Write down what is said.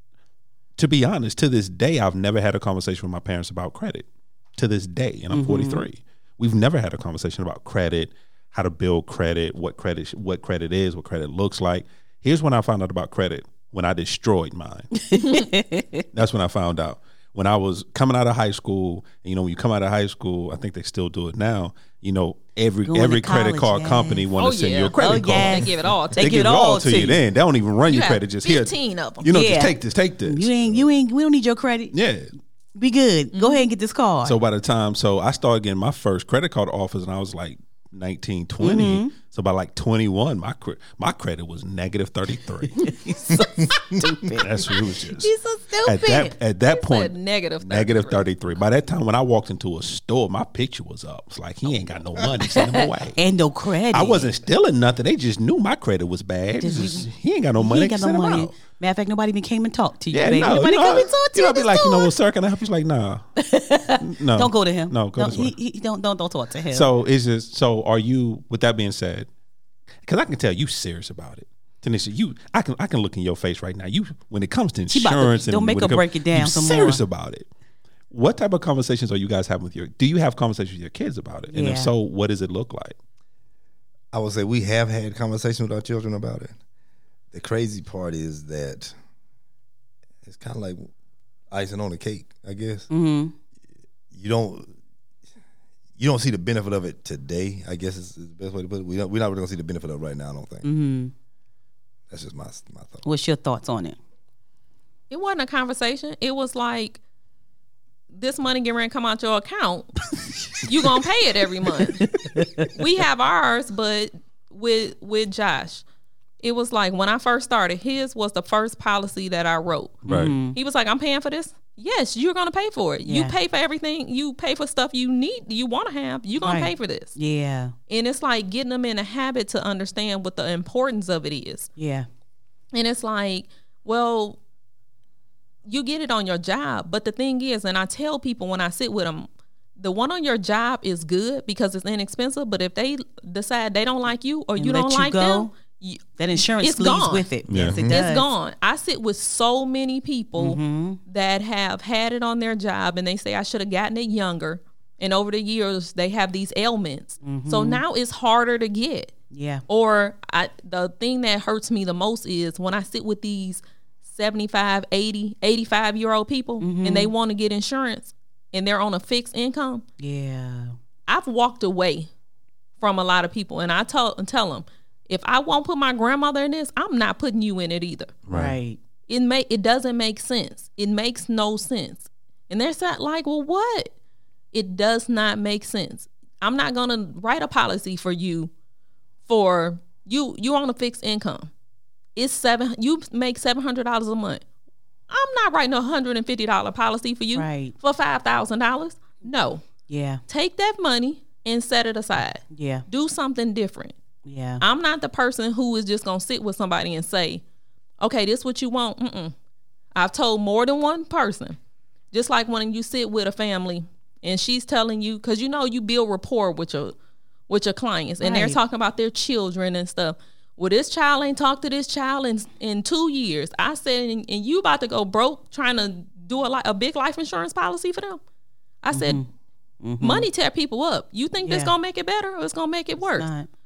to be honest, to this day, I've never had a conversation with my parents about credit. To this day, and I'm Mm-hmm. 43. We've never had a conversation about credit, how to build credit, what credit, what credit is, what credit looks like. Here's when I found out about credit: when I destroyed mine. That's when I found out. When I was coming out of high school, and, you know, when you come out of high school, I think they still do it now. You know, every Going to every credit college, card yeah. company want to Oh, send yeah. you a credit Oh, card. yeah. They give it all. They Take give it it all all to you. then. They don't even run your have credit. Just here, 15 of 'em. You know, Yeah. just take this, take this. You ain't you ain't we don't need your credit. yeah, We good. Mm-hmm. Go ahead and get this card. So by the time, so I started getting my first credit card offers, and I was like 19, 20. Mm-hmm. So by like 21, my cre- my credit was negative 33. That's what it was just. She's so At that, at that Said point, negative 33. negative 33. By that time, when I walked into a store, my picture was up. It's like, he ain't got no money. Send him away. and no credit. I wasn't stealing nothing. They just knew my credit was bad. It's just, he ain't got no He money. ain't got no Send him money. out. Matter of fact, nobody even came and talked to you. Yeah, baby. no. nobody you know, come and talked to you. you know, at I'd be the like, you know store. what, sir? Can I help you? She's like, nah, no. Don't go to him. No, go don't, this way. He, he, don't don't don't talk to him. So it's just so. Are you? With that being said, because I can tell you serious about it, Tanisha. You, I can, I can look in your face right now. You, when it comes to about to- insurance, don't and make when her come- break it down You some serious about it? What type of conversations are you guys having with your? Do you have conversations with your kids about it? And if Yeah. so, what does it look like? I would say we have had conversations with our children about it. The crazy part is that it's kind of like icing on a cake, I guess. Mm-hmm. You don't you don't see the benefit of it today. I guess is is the best way to put it. We don't, we're not really gonna see the benefit of it right now. I don't think. Mm-hmm. That's just my my thought. What's your thoughts on it? It wasn't a conversation. It was like this money getting ready to come out your account. you gonna pay it every month. we have ours, but with with Josh, it was like when I first started, his was the first policy that I wrote. Right. Mm-hmm. He was like, I'm paying for this. Yes, you're gonna pay for it. You Yeah. pay for everything. You pay for stuff you need you wanna have. you gonna Right. pay for this. Yeah, And it's like getting them in a habit to understand what the importance of it is. yeah, And it's like, well, you get it on your job. But the thing is, and I tell people when I sit with them, the one on your job is good because it's inexpensive. But if they decide they don't like you or you let don't you like them, go? you, that insurance It's leaves gone. with it. Yeah. Yes, it Mhm. does. it's gone. I sit with so many people Mm-hmm. that have had it on their job and they say, I should have gotten it younger. And over the years, they have these ailments. So Mm-hmm. now it's harder to get Yeah, or I, the thing that hurts me the most is when i sit with these 75 80 85 year old people and they want to get insurance and they're on a fixed income yeah, i've walked away from a lot of people and i tell, tell them if i won't put my grandmother in this i'm not putting you in it either right. it may it doesn't make sense. It makes no sense. And they're sat like, well, what? It does not make sense. I'm not gonna write a policy for you for you you on a fixed income. It's seven you make seven hundred dollars a month. I'm not writing a hundred and fifty dollar policy for you Right. for five thousand dollars. No. Yeah, Take that money and set it aside. yeah, Do something different. yeah. I'm not the person who is just gonna sit with somebody and say, "Okay, this what you want." Mm-mm. I've told more than one person, Just like when you sit with a family and she's telling you, because you know you build rapport with your with your clients, and they're Right. talking about their children and stuff. Well, this child ain't talked to this child in in two years. I said, and, and you about to go broke trying to do a li- a big life insurance policy for them. I said, money tear people up. You think this Mm-hmm. Yeah. gonna make it better or it's gonna make it worse? Not-